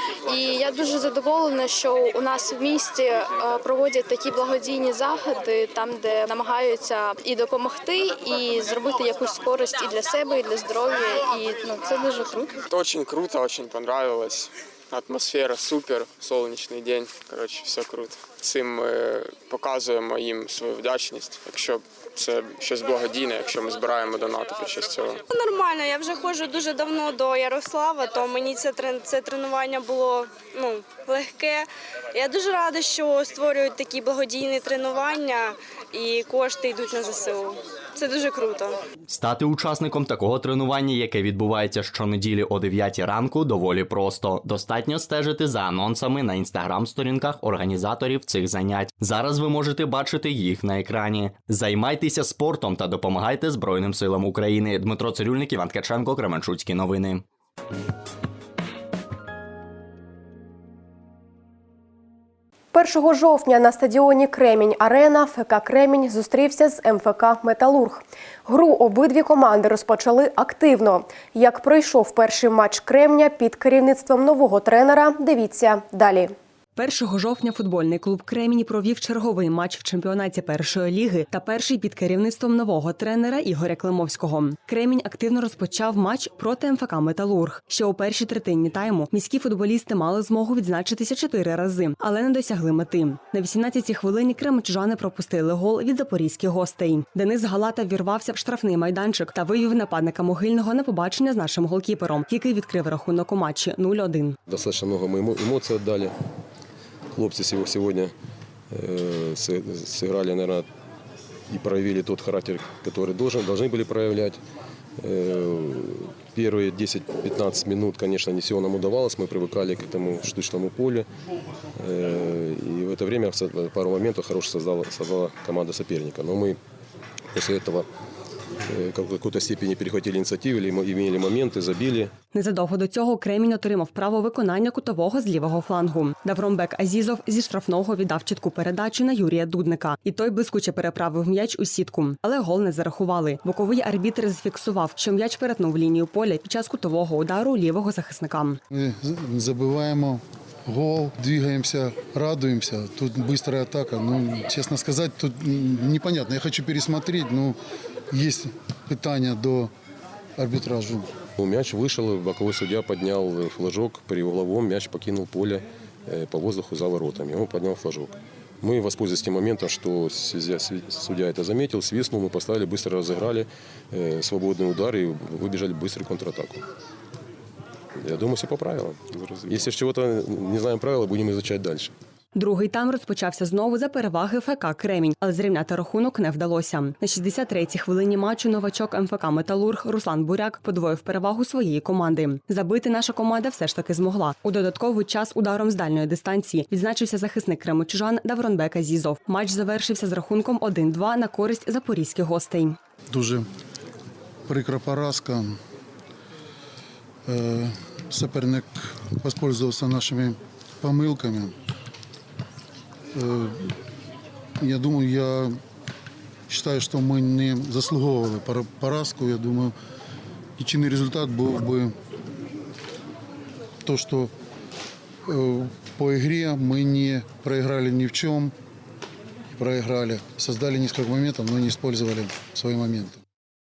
І я дуже задоволена, що у нас в місті е, проводять такі благодійні заходи, там де намагаються і допомогти, і зробити якусь користь і для себе, і для здоров'я. І ну це дуже круто. Очень круто, очень понравилось. Атмосфера супер, сонячний день. Коротше, все круто. Цим ми показуємо їм свою вдячність, якщо це щось благодійне, якщо ми збираємо донати під час цього. Нормально, я вже ходжу дуже давно до Ярослава, то мені це це тренування було ну легке. Я дуже рада, що створюють такі благодійні тренування і кошти йдуть на ЗСУ. Це дуже круто. Стати учасником такого тренування, яке відбувається щонеділі о 9 ранку, доволі просто. Достатньо стежити за анонсами на інстаграм-сторінках організаторів цих занять. Зараз ви можете бачити їх на екрані. Займайтеся спортом та допомагайте Збройним силам України. Дмитро Цирюльник, Іван Ткаченко, Кременчуцькі новини. 1 жовтня на стадіоні Кремінь Арена ФК Кремінь зустрівся з МФК Металург. Гру обидві команди розпочали активно. Як пройшов перший матч Кремня під керівництвом нового тренера, дивіться далі. 1 жовтня футбольний клуб Кремені провів черговий матч в чемпіонаті першої ліги та перший під керівництвом нового тренера Ігоря Климовського. Кремінь активно розпочав матч проти МФК Металург. Ще у першій третині тайму міські футболісти мали змогу відзначитися чотири рази, але не досягли мети. На 18-й хвилині кремчужани пропустили гол від запорізьких гостей. Денис Галата вірвався в штрафний майданчик та вивів нападника могильного на побачення з нашим голкіпером, який відкрив рахунок у матчі 0-1. Достатньо багато емоцій дали. Хлопцы сегодня е, сыграли, наверное, и проявили тот характер, который должен, должны были проявлять. Е, Первые 10-15 минут, конечно, не все нам удавалось, мы привыкали к этому штучному полю. Е, и в это время пару моментов хороших создала, создала команда соперника. Но мы после этого в какой-то степени перехватили инициативу, или мо- имели моменты, забили. Незадовго до цього Кремінь отримав право виконання кутового з лівого флангу. Давромбек Азізов зі штрафного віддав чітку передачу на Юрія Дудника, і той блискуче переправив м'яч у сітку. Але гол не зарахували. Боковий арбітр зафіксував, що м'яч перетнув лінію поля під час кутового удару лівого захисника. Ми забиваємо гол, двигаемся, радуемся. Тут быстрая атака. Ну, честно сказать, тут непонятно. Я хочу пересмотреть, но є питання до арбітражу. Ну, мяч вийшов, боковий суддя підняв флажок при угловому, мяч покинув поле э, по воздуху за воротами. Він підняв флажок. Мы воспользовались тем моментом, что судья это заметил, свистнул, мы поставили, быстро разыграли э, свободный удар и выбежали быструю контратаку. Я думаю, все по правилам. Если чего-то не знаем правила, будем изучать дальше. Другий тайм розпочався знову за переваги ФК Кремінь, але зрівняти рахунок не вдалося. На 63-й хвилині матчу новачок МФК Металург Руслан Буряк подвоїв перевагу своєї команди. Забити наша команда все ж таки змогла. У додатковий час ударом з дальньої дистанції відзначився захисник кремучужан Давронбек Азізов. Матч завершився з рахунком 1-2 на користь запорізьких гостей. Дуже прикра поразка. Е, Соперник воспользовался нашими помилками. Е, Я думаю, я считаю, що ми не заслуговували поразку. Я думаю, і результат був би то, що е, по игре мы не проиграли ни в чем, проиграли. Создали несколько моментов, но не использовали свои моменты.